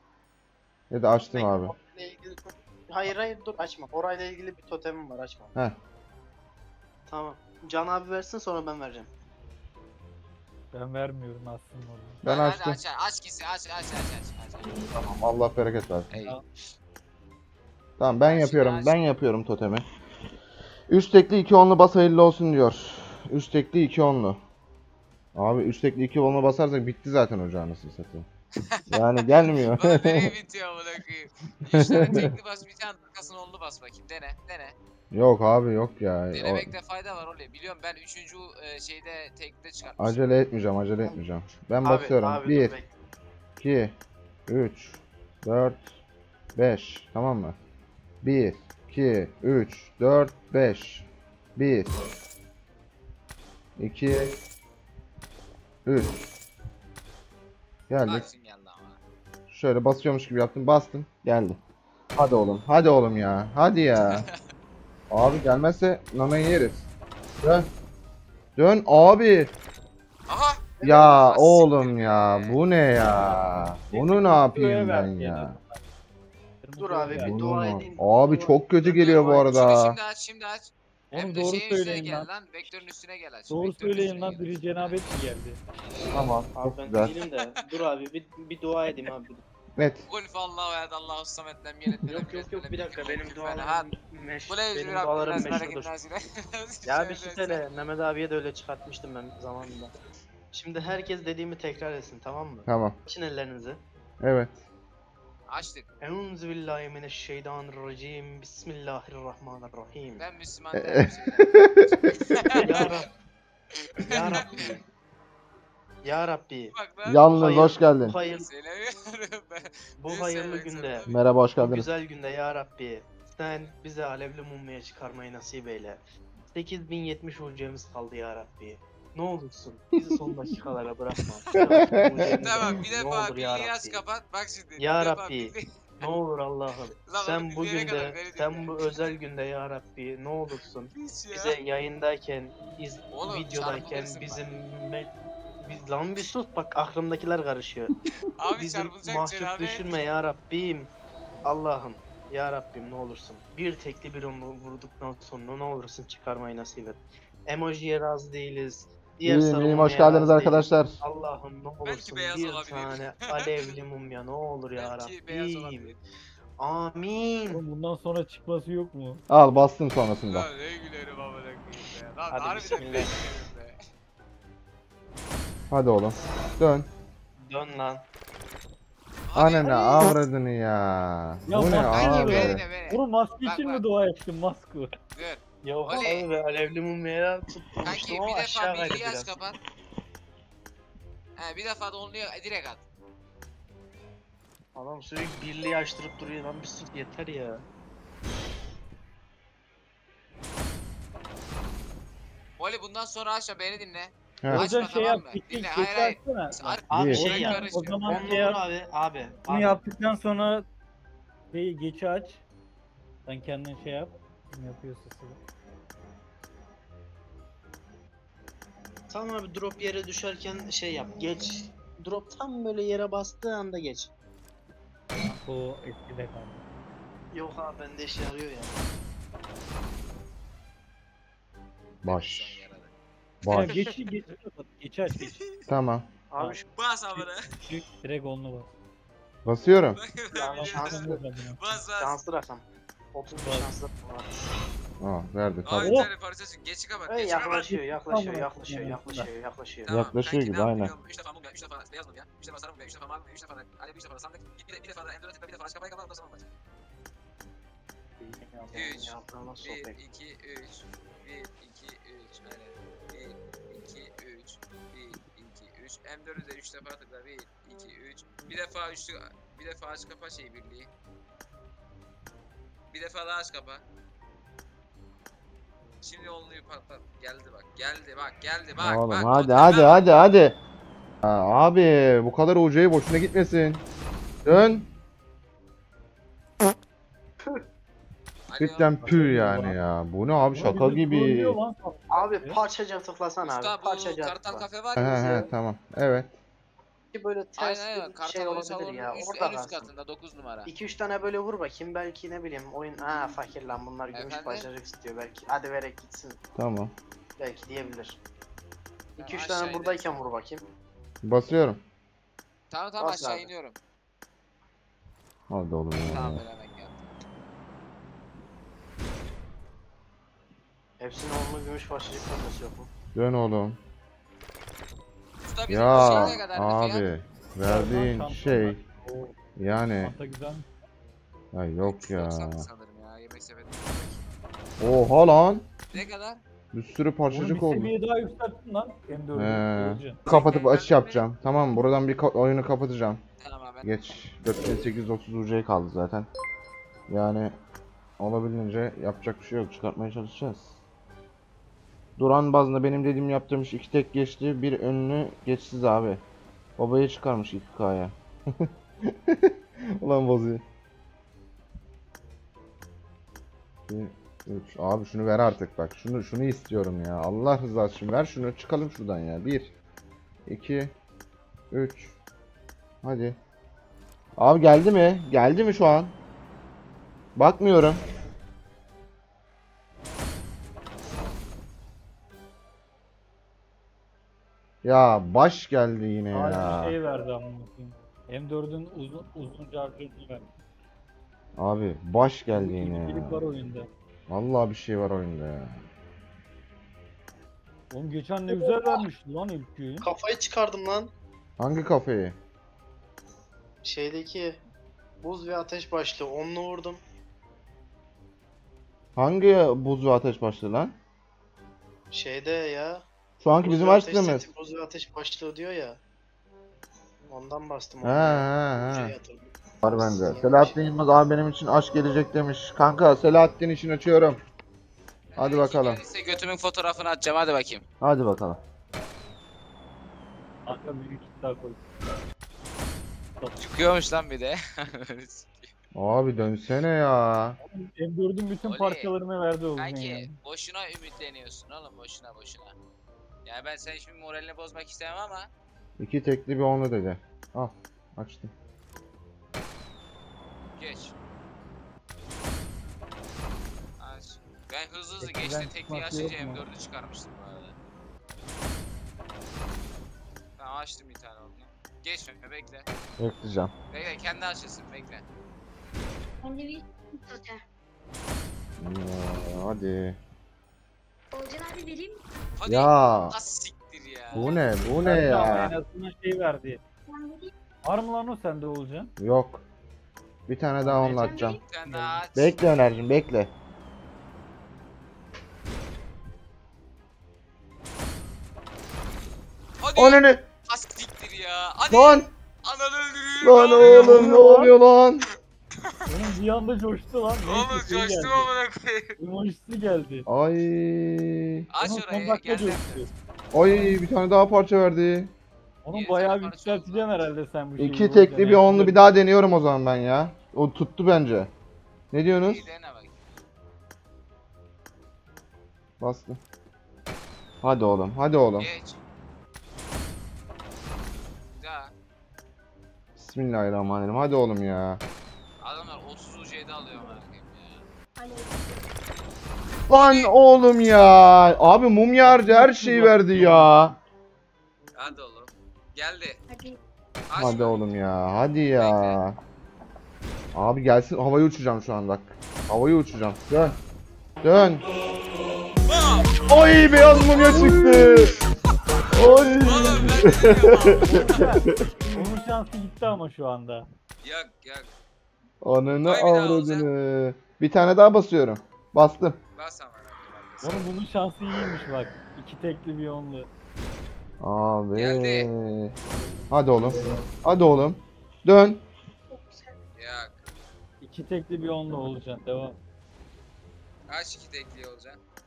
Ya da açtım Bekle, abi. Hayır hayır dur açma. Orayla ilgili bir totemim var açma. Heh. Tamam. Can abi versin sonra ben vereceğim. Ben vermiyorum aslında onu. Ben Hadi açtım. aç aç aç gitsin aç aç aç aç aç. Tamam Allah bereket versin. Ey. Tamam ben Aç, yapıyorum. aç. Ben yapıyorum totemi. Üç tekli iki onlu bas hayırlı olsun diyor. Üç tekli iki onlu. Abi üç tekli iki onlu basarsak bitti zaten ocağın nasıl satayım. Yani gelmiyor. Bana nereye bitiyor amına koyayım? 3 tane tekli bas bir tane arkasına onlu bas bakayım dene dene. Yok abi yok ya. O- Denemekte fayda var oğlum. Biliyorum ben 3. şeyde tekli çıkartmışım. acele etmeyeceğim acele etmeyeceğim. Ben Abi, basıyorum. abi, dur, 1, bekle. 2, 3, 4, 5. Tamam mı? 1, 2, 3, 4, 5. 1, 2, 3. Geldik. Geldi ama. Şöyle basıyormuş gibi yaptım. Bastım. Geldi. Hadi oğlum. Hadi oğlum ya. Hadi ya. Abi gelmezse nanayı yeriz. Dön. Dön abi. Aha! Ya oğlum ya. Bu ne ya? Bunu ne yapayım ben ya? Dur abi, bir dua edeyim. Abi çok kötü geliyor bu Şimdi, arada. şimdi aç şimdi aç. Hem Oğlum de doğru şeyin üstüne söyleyin gel lan. lan. Vektörün üstüne gel aç. Doğru Vektörün söyleyin üstüne lan gel. biri cenabet mi geldi? Tamam. Abi Çok ben güzel. değilim de. Dur abi bir, bir dua edeyim abi. Evet. Kul fe Allahu ehad Allahu samet lem Yok yok yok bir dakika benim dualarım meş, benim dualarım meşhurdur. Ya bir sus hele. Mehmet abiye de öyle çıkartmıştım ben zamanında. Şimdi herkes dediğimi tekrar etsin tamam mı? Tamam. Açın ellerinizi. Evet. Açtık. Euzu billahi mineşşeytanirracim. Bismillahirrahmanirrahim. Ben Müslüman E- değilim. Ya Rab. Ya Rabbi. Ya Rabbi. Bak. Yalnız Hayır. hoş geldin. Bu hayır, ben. bu Neyse, hayırlı günde. Merhaba hoş Bu geldiniz. güzel günde ya Rabbi. Sen bize alevli mumya çıkarmayı nasip eyle. 8070 ucumuz kaldı ya Rabbi. Ne olursun bizi son dakikalara bırakma. Tamam bir defa olur ya birliği aç Rabbi. kapat. Bak şimdi. Ya bir defa Rabbi. Ne olur Allah'ım. Lan Sen bugün dinleyene kadar de, beni sen dinle. bu özel günde ya Rabbi ne olursun Hiç ya. bize yayındayken, iz, Oğlum, videodayken çarpılırsın bizim me- biz, lan bir sus bak aklımdakiler karışıyor. Abi Bizim çarpılacak mahcup cenab düşürme ya Rabbim. Allah'ım ya Rabbim ne olursun. Bir tekli bir onu vurduktan sonra ne olursun çıkarmayı nasip et. Emojiye razı değiliz. Diğer iyiyim sarılmaya hoş geldiniz değiliz. arkadaşlar. Allah'ım ne olursun beyaz bir olabilir. tane alevli mumya ne olur ya Belki beyaz Rabbim. olabilir. Amin. Oğlum bundan sonra çıkması yok mu? Al bastım sonrasında. Lan ne gülerim amına koyayım be. Lan Hadi harbiden bismillah. ben gülerim be. Hadi oğlum. Dön. Dön lan. Ananı avradını ya. Ya Bu ne Kanki abi? beni de beni. Oğlum maske Bak, için bak. mi dua ettin maske? Dur. Yok Oley. abi be alevli mumyaya Kanki tutmuştum bir ama defa aşağı kaydı aç biraz. kapat. He bir defa da onluyu direkt at. Adam sürekli birliği açtırıp duruyor lan bir sus yeter ya. Oli bundan sonra aşağı beni dinle. He. Açma, şey tamam yap. mı? Gittik Dinle, sesi hayır, hayır. Ar- Abi Bir. şey yap. O zaman On şey yap. abi abi. Bunu abi. yaptıktan sonra Şeyi geçi aç. Sen kendin şey yap. Kim yapıyorsa sıra. Tamam abi drop yere düşerken şey yap. Geç. Drop tam böyle yere bastığı anda geç. O eskide kaldı. Yok abi bende işe yarıyor ya. Baş. Bak. Geçi geç. Geçer geç. Tamam. Abi şu Bas amına. direkt onlu bak. Basıyorum. Şanslı. Bas bas. Şanslı rakam. 30 Bas. şanslı. Aa verdi Aa bir tamam. tane parça çık. Geçi kapat. Ey, Geçi kapat. Yaklaşıyor, yaklaşıyor, yaklaşıyor, yaklaşıyor, yaklaşıyor. Tamam, Yaklaşıyor kanki, gibi, ne aynen. yapıyorum? Üç defa mum gel, üç defa beyaz mum gel, üç defa sarı mum gel, üç defa mavi mum gel, üç defa alev, üç defa sandık. Git bir, de- bir defa da endüro tekrar, bir defa aç kapayı kapat, ondan sonra bak. Üç, Yaptığımız 1, sohbet. 2, 3, 1, 2, 3. M4'ü de üç defa tıkla. Bir, iki, üç. Bir defa üçlü, bir defa aç kapa şey birliği. Bir defa daha aç kapa. Şimdi onluyu patlat. Geldi bak. Geldi bak. Geldi bak. Oğlum bak. hadi Bak, hadi bak. hadi hadi. Ha, abi bu kadar UC'ye boşuna gitmesin. Dön. Cidden pü yani ya. Bu ne abi şaka gibi. trollüyor lan kafası. Abi Usta abi. bu Parçaca kartal tıkla. kafe var He ya. he tamam. Evet. Ki böyle ters Aynen aynen. bir şey olabilir ya. üst, Orada en üst kalsın. katında 9 numara. 2-3 tane böyle vur bakayım belki ne bileyim oyun ha fakir lan bunlar gümüş Efendim? başarık istiyor belki hadi verek gitsin Tamam. belki diyebilir. 2-3 aşağı tane buradayken vur bakayım. Basıyorum. Tamam tamam Bas aşağı abi. iniyorum. Hadi oğlum Tamam ya. ben hemen geldim. Hepsinin onlu gümüş başarık kombası yok mu? Dön oğlum. Usta bizim Ya kadar abi verdiğin Çanta şey. Oo, yani Çanta güzel. ay yok ya. 390 sanırım ya yemek sepeti. Oha lan. Ne kadar? Bir sürü bir parçacık oldu. seviye daha yükselttin lan. M4'ü. He. göreceksin. Kapatıp açış yapacağım. Tamam buradan bir ka- oyunu kapatacağım. Tamam. Geç 4830 UC kaldı zaten. Yani olabildiğince yapacak bir şey yok. Çıkartmaya çalışacağız. Duran bazında benim dediğim yaptığım iş iki tek geçti. Bir önünü geçsiz abi. Babayı çıkarmış 2K'ya. Ulan bozuyor. 2, 3. Abi şunu ver artık bak. Şunu şunu istiyorum ya. Allah rızası için ver şunu. Çıkalım şuradan ya. 1 2 3 Hadi. Abi geldi mi? Geldi mi şu an? Bakmıyorum. Ya baş geldi yine ya. şey verdi amına koyayım. M4'ün uzun uzun charger'ını verdi. Abi baş geldi yine ya. var oyunda. Vallahi bir şey var oyunda ya. Oğlum geçen ne güzel vermişti lan ülkeyi. Kafayı çıkardım lan. Hangi kafeyi? Şeydeki buz ve ateş başlı onlu vurdum. Hangi buz ve ateş başlığı lan? Şeyde ya. Şu anki bizim ve ateş açtığımız. seti, Buz ve ateş başlığı diyor ya. Ondan bastım He onu. he he. Var bende. Bir Selahattin şey. Yılmaz abi benim için aşk gelecek demiş. Kanka Selahattin için açıyorum. Hadi bakalım. gelirse götümün fotoğrafını atacağım hadi bakayım. Hadi bakalım. Arka büyük daha koy. Çıkıyormuş lan bir de. Abi dönsene ya. Oğlum M4'ün bütün Oley. parçalarını verdi oğlum Kanki yani. boşuna ümitleniyorsun oğlum boşuna boşuna. Yani ben senin şimdi moralini bozmak istemem ama İki tekli bir onlu dedi. Al açtım. geç. Aç. Ben hızlı hızlı geçti yok açınca mu? M4'ü çıkarmıştım bu arada. Tamam açtım bir tane onu. Geç bekle. Bekleyeceğim. Bekle kendi açılsın bekle. Bence bir. Ya, hadi. Olcan abi vereyim mi? Hadi. Ya siktir ya. bu ne? Bu ne Bence ama En ya? azından şey verdi. Ben vereyim. Var mı lan o sende Oğulcan? Yok. Bir tane daha atacağım. Daha aç. Bekle Öner'cim bekle. Hadi. Az siktir ya. Hadi. Lan. Ananı öldüreyim. Lan oğlum ne oluyor lan? Oğlum bir anda coştu lan. Neyse, Oğlum şey coştum geldi. amına koyayım. Emojisi geldi. Ay. Aç Onun son orayı geldi. coştu. Ay bir tane daha parça verdi. Onun Yeni bayağı bir telefonu yükselteceksin herhalde sen bu şeyi. İki tekli bir onlu bir daha deniyorum o zaman ben ya. O tuttu bence. Ne diyorsunuz? İyi dene bak. Bastım. Hadi oğlum, hadi oğlum. Geç. Daha. Bismillahirrahmanirrahim. Hadi oğlum ya. Adamlar 30 UC'de alıyor merak etme ya. Alev. Lan oğlum ya. Abi mumya harcı her şeyi verdi ya. Hadi oğlum. Geldi. Hadi. Açma. Hadi oğlum ya. Hadi ya. Abi gelsin havaya uçacağım şu an bak. Havaya uçacağım. Dön. Dön. Oy beyaz mumya çıktı. Oy. Onun şansı gitti ama şu anda. Yak yak. Ananı avradını. Bir tane daha basıyorum. Bastım. Bas ama. Oğlum bunun şansı iyiymiş bak. İki tekli bir onlu. Abi. Geldi. Hadi oğlum. Hadi oğlum. Dön. Yak. İki tekli bir onlu olacaksın. Devam. Kaç iki tekliği olacaksın?